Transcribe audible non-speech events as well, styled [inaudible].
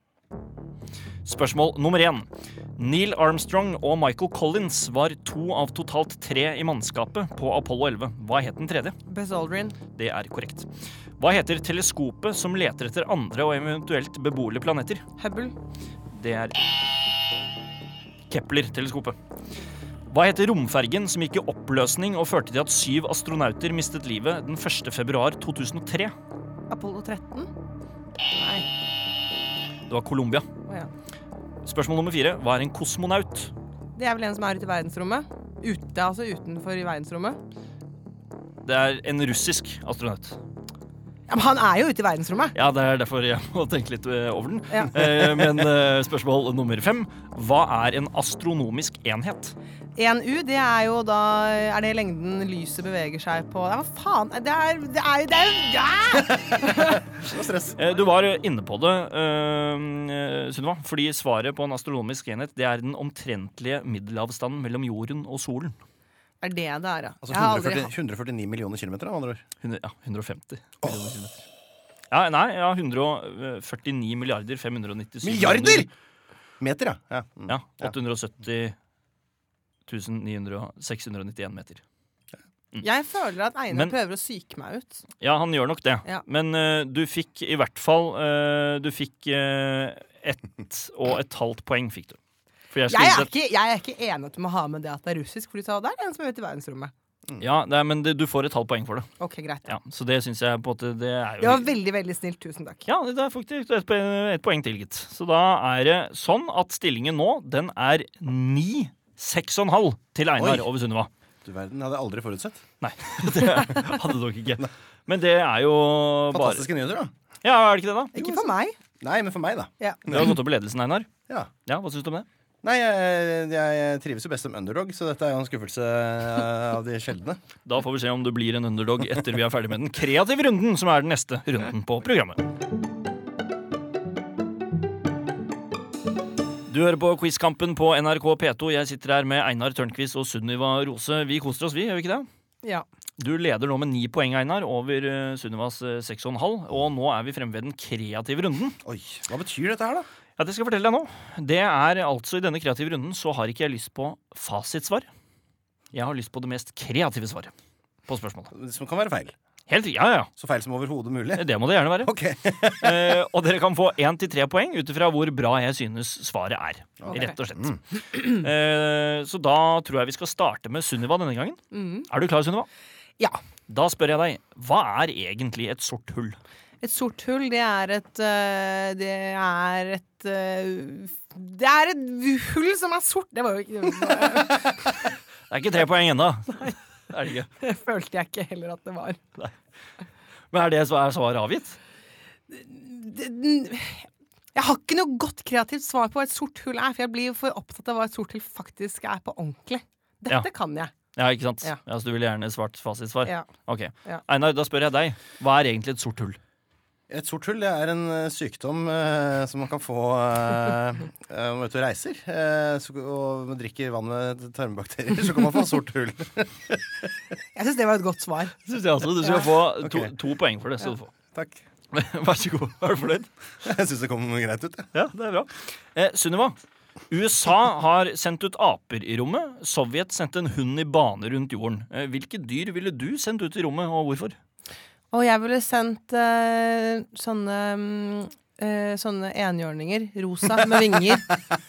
Spørsmål nummer én. Neil Armstrong og Michael Collins var to av totalt tre i mannskapet på Apollo 11. Hva het den tredje? Buzz Aldrin. Det er korrekt. Hva heter teleskopet som leter etter andre og eventuelt beboelige planeter? Hubble. Det er Kepler-teleskopet. Hva heter romfergen som gikk i oppløsning og førte til at syv astronauter mistet livet den 1. februar 2003? Apollo 13. Nei. Det var Colombia. Å ja. Spørsmål nummer fire. Hva er en kosmonaut? Det er vel en som er ute i verdensrommet. Ute, altså utenfor i verdensrommet. Det er en russisk astronaut. Ja, men han er jo ute i verdensrommet! Ja, det er derfor jeg må tenke litt eh, over den. Ja. Eh, Men eh, spørsmål nummer fem. Hva er en astronomisk enhet? 1U, det er jo da Er det lengden lyset beveger seg på Ja, hva faen? Det er Det er jo det er, jo- ja! Det var stress. Eh, Du var inne på det, eh, Sunniva, fordi svaret på en astronomisk enhet det er den omtrentlige middelavstanden mellom jorden og solen. Er det det er, ja. Altså Jeg har aldri 140, hatt- 149 millioner kilometer, da, med andre ord. Hundre- ja, 150 millioner kilometer. Ja, nei, ja, 149 milliarder 597 Milliarder?! Meter, ja. ja. Mm. Ja, 870 900 691 meter. Jeg føler at Einar Men- prøver å syke meg ut. Ja, han gjør nok det. Ja. Men eh, du fikk i hvert fall eh, Du fikk eh, ett og et halvt poeng, fikk du. For jeg Jeg skulle er, sett- ikke, jeg er ikke enig at du må ha med det at det er russisk, for du sa det er en som er ute i verdensrommet. Ja, nei, men det, du får et halvt poeng for det. Ok, greit. Ja, så det syns jeg på en måte Det er jo Det var veldig, veldig snilt. Tusen takk. Ja, det er faktisk ett poeng, et poeng til, gitt. Så da er det sånn at stillingen nå, den er ni, seks og en halv til Einar Oi. over Sunniva. [laughs] Du verden, hadde jeg aldri forutsett. Nei, det hadde dere ikke. Men det er jo bare Fantastiske nyheter, da. Ja, er det ikke det, da? Ikke for meg. Nei, men for meg, da. Ja. Du har gått opp i ledelsen, Einar. Ja. Ja, Hva syns du om det? Nei, jeg, jeg trives jo best som underdog, så dette er jo en skuffelse eh, av de sjeldne. Da får vi se om du blir en underdog etter vi er ferdig med den kreative runden, som er den neste runden på programmet. Du hører på Quizkampen på NRK P2. Jeg sitter her med Einar Tørnquist og Sunniva Rose. Vi koser oss, vi, gjør vi ikke det? Ja. Du leder nå med ni poeng, Einar, over eh, Sunnivas eh, seks og en halv. Og nå er vi fremme ved den kreative runden. Oi, Hva betyr dette her, da? Ja, Det skal jeg fortelle deg nå. Det er altså I denne kreative runden så har ikke jeg lyst på fasitsvar. Jeg har lyst på det mest kreative svaret på spørsmålet. Som kan være feil. Helt, ja, ja. Så feil som overhodet mulig. Det må det gjerne være. Ok. Eh, og dere kan få én til tre poeng ut ifra hvor bra jeg synes svaret er. Ok. Rett og slett. Eh, så da tror jeg vi skal starte med Sunniva denne gangen. Mm. Er du klar, Sunniva? Ja. Da spør jeg deg, hva er egentlig et sort hull? Et sort hull, det er et øh, Det er et øh, Det er et hull som er sort! Det var jo ikke Det er ikke tre poeng [laughs] ennå. Er det ikke? Det følte jeg ikke heller at det var. Men er det svar- er svaret avgitt? Det- den- Jeg har ikke noe godt kreativt svar på hva et sort hull er, for jeg blir jo for opptatt av hva et sort hull faktisk er på ordentlig. Dette Ja. kan jeg. Ja, ikke sant? Ja. Ja. så du vil gjerne svart fasitsvar? Ja. Ok. Ja. Einar, da spør jeg deg, hva er egentlig et sort hull? Et sort hull det er en eh, sykdom eh, som man kan få eh, eh, om man er ute og reiser. eh, så, og man drikker vann med tarmbakterier, så kan man få sort hull. Jeg syns det var et godt svar. Synes jeg altså, Du skal få to, Ok. to poeng for det. skal du få. Takk. [laughs] Vær så god. Er du fornøyd? Jeg syns det kom greit ut. jeg. Ja, det er bra. Eh, Sunniva, USA har sendt ut aper i rommet. Sovjet sendte en hund i bane rundt jorden. Eh, hvilke dyr ville du sendt ut i rommet, og hvorfor? Og jeg ville sendt eh, sånne mm, eh, Sånne enhjørninger. Rosa med vinger.